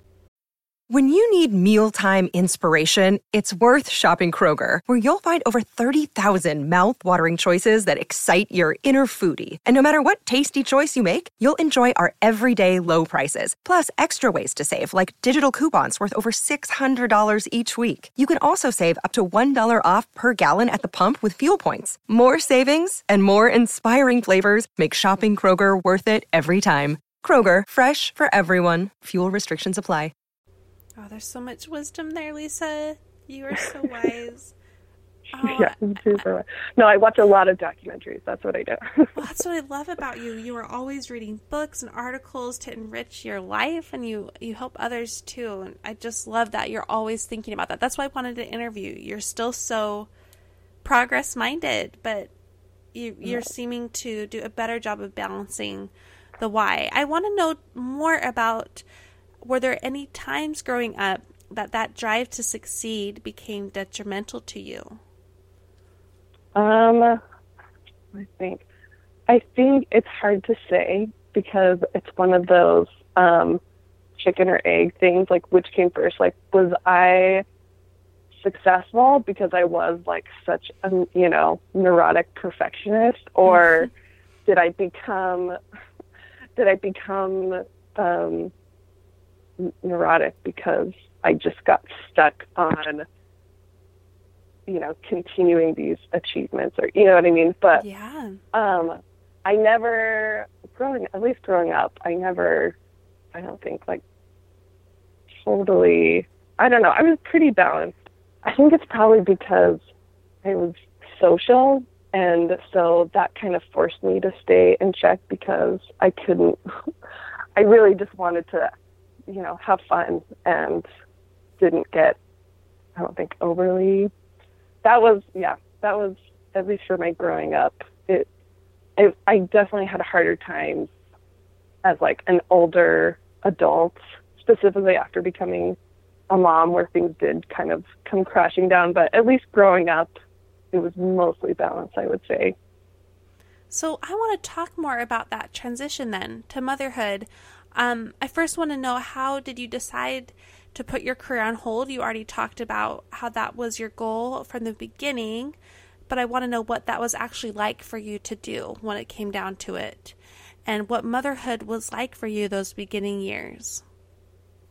When you need mealtime inspiration, it's worth shopping Kroger, where you'll find over 30,000 mouth-watering choices that excite your inner foodie. And no matter what tasty choice you make, you'll enjoy our everyday low prices, plus extra ways to save, like digital coupons worth over $600 each week. You can also save up to $1 off per gallon at the pump with fuel points. More savings and more inspiring flavors make shopping Kroger worth it every time. Kroger, fresh for everyone. Fuel restrictions apply. Oh there's so much wisdom there lisa you are so wise oh, yeah, for- No, I watch a lot of documentaries. That's what I do. Well, that's what I love about you. You are always reading books and articles to enrich your life, and you you help others too. And I just love that you're always thinking about that. That's why I wanted to interview. you. You're still so progress minded, but you you're seeming to do a better job of balancing the why. I want to know more about. Were there any times growing up that that drive to succeed became detrimental to you? Um, I think, I think it's hard to say because it's one of those um, chicken or egg things. Like, which came first? Like, was I successful because I was like such a you know neurotic perfectionist, or did I become did I become um, neurotic because I just got stuck on you know continuing these achievements or you know what I mean? But Yeah. um, I never growing at least growing up, I never I don't think like totally I don't know. I was pretty balanced. I think it's probably because I was social and so that kind of forced me to stay in check because I couldn't I really just wanted to, you know, have fun and didn't get I don't think overly that was yeah, that was at least for my growing up. It, it I definitely had harder time as like an older adult, specifically after becoming a mom where things did kind of come crashing down, but at least growing up it was mostly balanced, I would say. So I want to talk more about that transition then to motherhood. Um, I first want to know how did you decide to put your career on hold? You already talked about how that was your goal from the beginning, but I want to know what that was actually like for you to do when it came down to it, and what motherhood was like for you those beginning years.